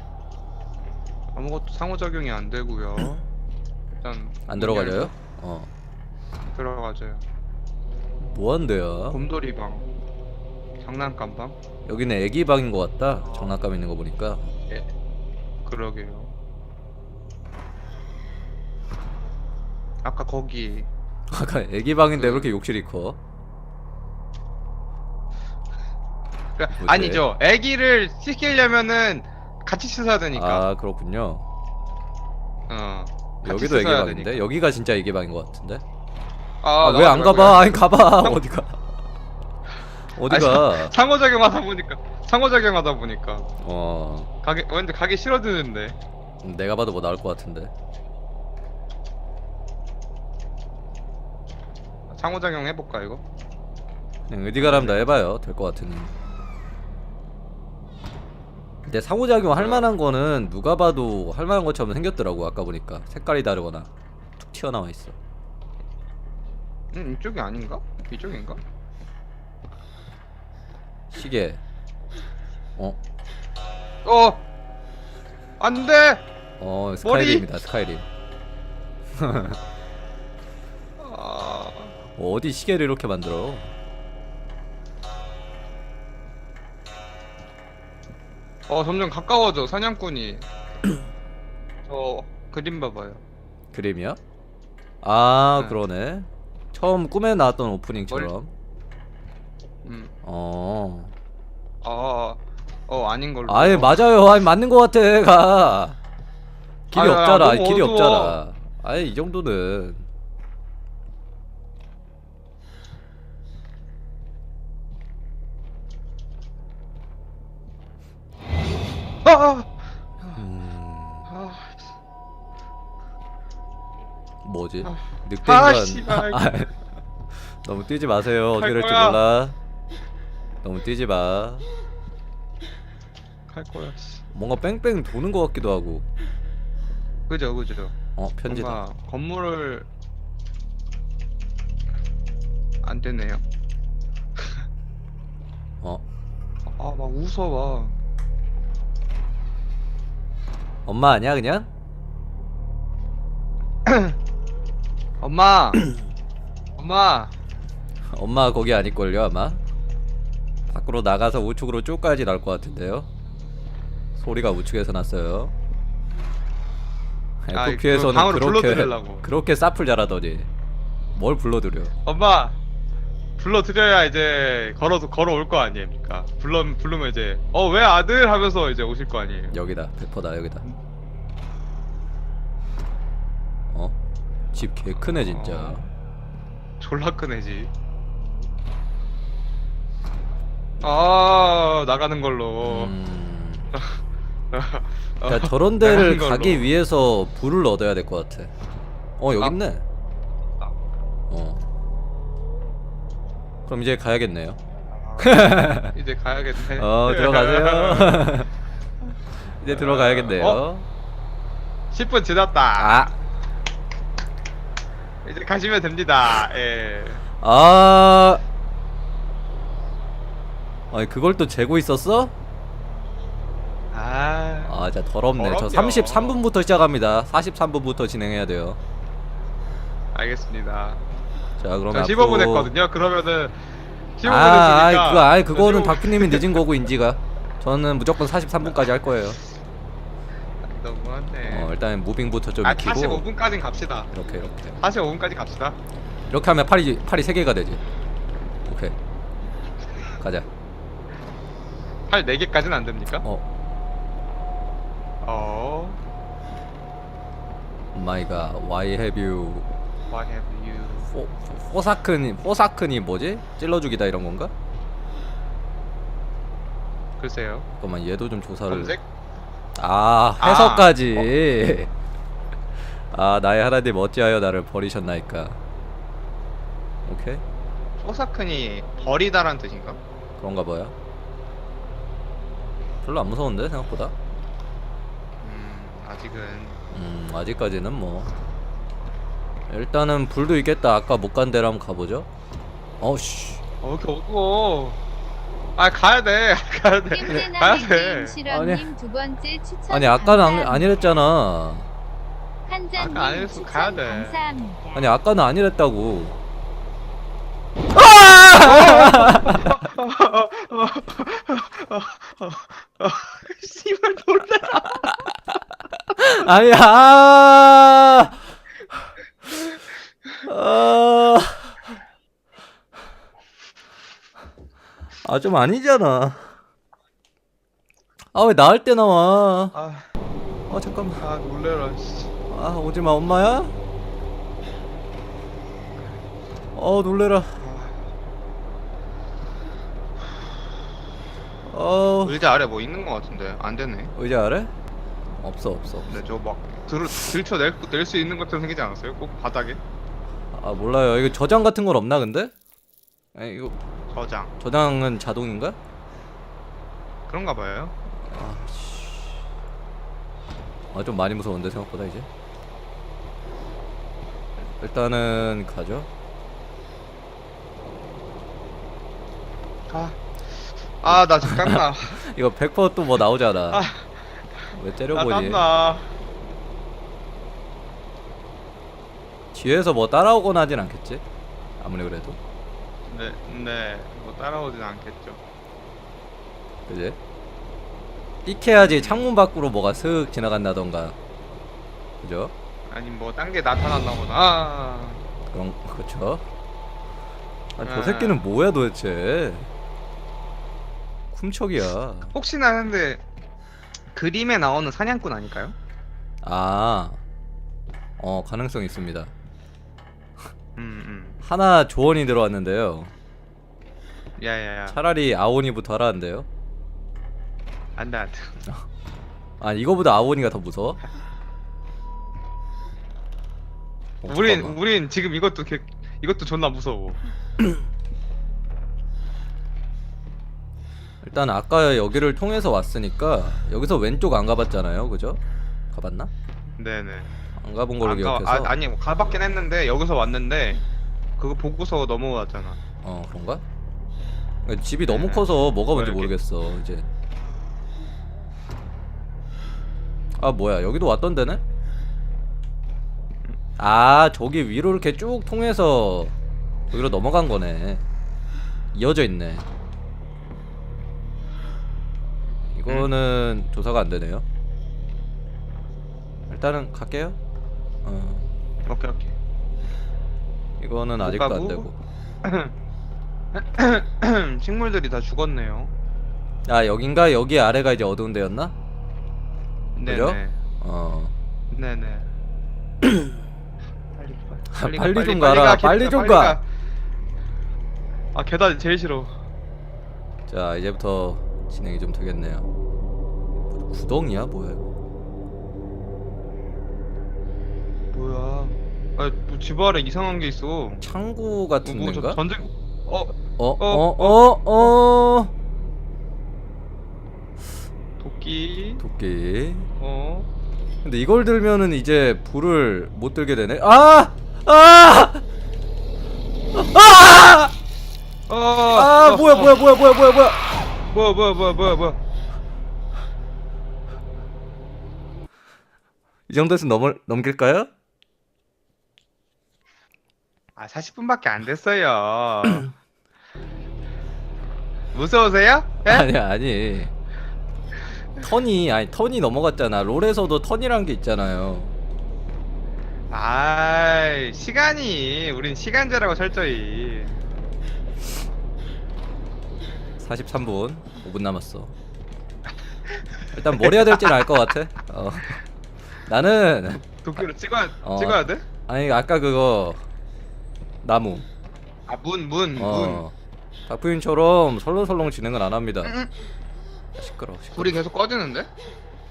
아무것도 상호작용이 안 되고요. 일단 안 들어가져요? 어 들어가져요. 뭐한대요? 곰돌이 방, 장난감 방. 여기는 애기 방인 것 같다 장난감 있는 거 보니까 예. 그러게요. 아까 거기 아까 애기 방인데 왜 그- 이렇게 욕실이 커? 그러니까 뭐지? 아니죠. 아기를 시키려면은 같이 씻어야 되니까. 아 그렇군요 어. 같이 여기도 애기 씻어야 방인데? 되니까. 여기가 진짜 애기 방인 것 같은데? 아, 아왜안 나오더라고요. 가봐? 아니 가봐 어디가 어디가? 상호작용 하다 보니까 상호작용 하다 보니까. 어 가기 왠지 가기 싫어지는데. 내가 봐도 뭐 나올 것 같은데. 상호작용 해볼까 이거? 그냥 어디 가라면 다. 해봐요. 될 것 같으니. 근데 상호작용 할 만한 거는 누가 봐도 할 만한 것처럼 생겼더라고 아까 보니까. 색깔이 다르거나. 툭 튀어나와 있어. 음 이쪽이 아닌가? 이쪽인가? 시계 어? 어 안 돼. 어 스카이림이다 스카이림 아 어, 어디 시계를 이렇게 만들어 어 점점 가까워져 사냥꾼이. 저 그림 봐봐요. 그림이야? 아 네. 그러네 처음 꿈에 나왔던 오프닝처럼 음. 어 아, 어 아닌 걸로. 아예 맞아요 아니 맞는 거 같아 가 길이 아니, 없잖아 아, 너무 길이 어두워. 없잖아 아예 이 정도는 아, 아, 음, 아, 뭐지 아. 늑대인간 아, 씨발. 아, 너무 뛰지 마세요 어디 갈 갈지 거야. 몰라 너무 뛰지 마 갈 거야. 씨. 뭔가 뺑뺑 도는 것 같기도 하고 그죠, 그죠. 어 편지다 뭔가 건물을 안 되네요. 어 아, 막 웃어 막. 엄마 아니야 그냥? 엄마. 엄마. 엄마 거기 아닐걸요 아마 밖으로 나가서 우측으로 쭉 가야지 나올 것 같은데요 소리가 우측에서 났어요 아, FP에서는 그 그렇게 불러드리려고. 그렇게 사플 잘하더니 뭘 불러드려 엄마. 불러드려야 이제 걸어서 걸어올 거 아니입니까? 불러 부르면 이제 어 왜 아들 하면서 이제 오실 거 아니에요. 여기다 100%다 여기다 어? 집 개 크네 진짜 어. 졸라 큰 애지. 아 나가는 걸로. 음... 어, 야 저런 데를 나가는 걸로. 가기 위해서 불을 얻어야 될 것 같아 어 여기 아. 있네 아. 어 그럼 이제 가야겠네요 이제 가야겠네. 어 들어가세요 이제 들어가야겠네요 어? 10분 지났다. 아, 이제 가시면 됩니다. 예. 아 아니 그걸 또 재고 있었어? 아. 아 진짜 더럽네 저 더럽죠. 33분부터 시작합니다 43분부터 진행해야 돼요 알겠습니다. 자 그러면 저 앞으로 15분 했거든요. 그러면은 15분 아, 아이, 했으니까 그거 아이 그거는 저15 다큐님이 늦은 거고 인지가 저는 무조건 43분까지 할 거예요 너무하네. 어 일단 무빙부터 좀 아 익히고 45분까진 갑시다. 이렇게 이렇게 45분까지 갑시다. 이렇게 하면 팔이 팔이 세 개가 되지 오케이 가자 팔 4개까지는 안 됩니까? 어 어. 마이가 why have you Why have you? 포, 포사크니 포사크니 뭐지? 찔러주기다 이런 건가? 글쎄요. 잠깐만 얘도 좀 조사를 검색? 아 아, 해석까지 아 나의 하나님 어찌하여 나를 버리셨나이까 오케이 포사큰이 버리다란 뜻인가? 그런가 봐요 별로 안 무서운데 생각보다 음, 아직은 음 아직까지는 뭐 일단은 불도 있겠다 아까 못 간 데로 한번 가보죠 어씨 어, 이렇게 어두워. 아, 가야 돼. 가야 돼. 가야 겜제남의 돼. 게임 실험님 두 번째 추천 아니 아까는 안. 아니랬잖아 아까 안 했어. 추천 가야 돼. 감사합니다. 아니 아까는 아니랬다고 씨발 놀래. 아니야 아, 아, 아, 좀 아니잖아. 아, 왜 나을 때 나와? 아, 아, 잠깐만. 아 놀래라. 씨. 아, 오지 마, 엄마야? 어, 놀래라. 어, 의자 아래 뭐 있는 거 같은데 안 되네. 의자 아래? 없어, 없어. 근데 저막 들 들쳐낼 낼수 있는 것처럼 생기지 않았어요? 꼭 바닥에 아, 몰라요. 이거 저장 같은 건 없나, 근데? 에, 이거, 저장 저장은 자동인가? 그런가 봐요. 아, 씨. 아, 좀 많이 무서운데, 생각보다 이제. 일단은 가죠. 아, 아 나 지금 땀나. 이거 100%또 뭐 나오잖아. 아, 왜나 때려보니? 땀나. 뒤에서 뭐 따라오거나 하진 않겠지? 아무리 그래도. 네, 네, 뭐 따라오진 않겠죠. 그지? 삑해야지 창문 밖으로 뭐가 슥 지나간다던가 그죠? 아니 뭐 딴 게 나타났나 보다. 아, 그런 그렇죠. 아, 저 아. 새끼는 뭐야 도대체? 쿰척이야. 혹시나 하는데 그림에 나오는 사냥꾼 아닐까요? 아, 어 가능성 있습니다. 음, 음. 하나 조언이 들어왔는데요. 야야야. 차라리 아오니부터 하라는데요. 안돼 안돼. 아 이거보다 아오니가 더 무서워? 어, 우린 잠깐만. 우린 지금 이것도 개, 이것도 존나 무서워. 일단 아까 여기를 통해서 왔으니까 여기서 왼쪽 안 가봤잖아요, 그죠? 가봤나? 네네. 안 가본 걸로 안 가- 기억해서. 아, 아니 뭐 가봤긴 했는데 여기서 왔는데 그거 보고서 넘어왔잖아. 어 그런가? 그러니까 집이 너무 네. 커서 뭐가 뭔지 이렇게. 모르겠어 이제. 아 뭐야 여기도 왔던 데네? 아 저기 위로 이렇게 쭉 통해서 여기로 넘어간 거네. 이어져 있네. 이거는 조사가 안 되네요. 일단은 갈게요. 어 오케이 오케이. 이거는 못 아직도 안 가고. 되고. 식물들이 다 죽었네요. 아 여긴가 여기 아래가 이제 어두운 데였나? 그죠? 네네. 어 네네. 빨리 아, 빨리 좀 가라, 빨리 좀 가. 아 계단 제일 싫어. 자 이제부터 진행이 좀 되겠네요. 구덩이야 뭐야 이거? 뭐야? 아뭐집 아래 이상한 게 있어. 창고 같은 뭐, 저 데인가? 전쟁. 어어 어 어 어, 도끼. 도끼. 어. 근데 이걸 들면은 이제 불을 못 들게 되네. 아! 아! 아! 어. 아 어, 뭐야 어. 뭐야 뭐야 뭐야 뭐야 뭐야? 뭐야 뭐야 뭐야 뭐야 뭐야. 이 정도에서 넘을 넘길까요? 아 40분밖에 안 됐어요. 무서우세요? 예? 아니 아니. 턴이 아니 턴이 넘어갔잖아. 롤에서도 턴이란 게 있잖아요. 아 시간이 우린 시간제라고 철저히 43분 5분 남았어 일단 뭘 해야 될지는 알 것 같아 어. 나는 도끼로 찍어야 어. 찍어야 돼? 아니 아까 그거 나무 아문문 문. 어 닥부인처럼 설렁설렁 진행은 안 합니다 음, 시끄러 시끄러 불이 계속 꺼지는데?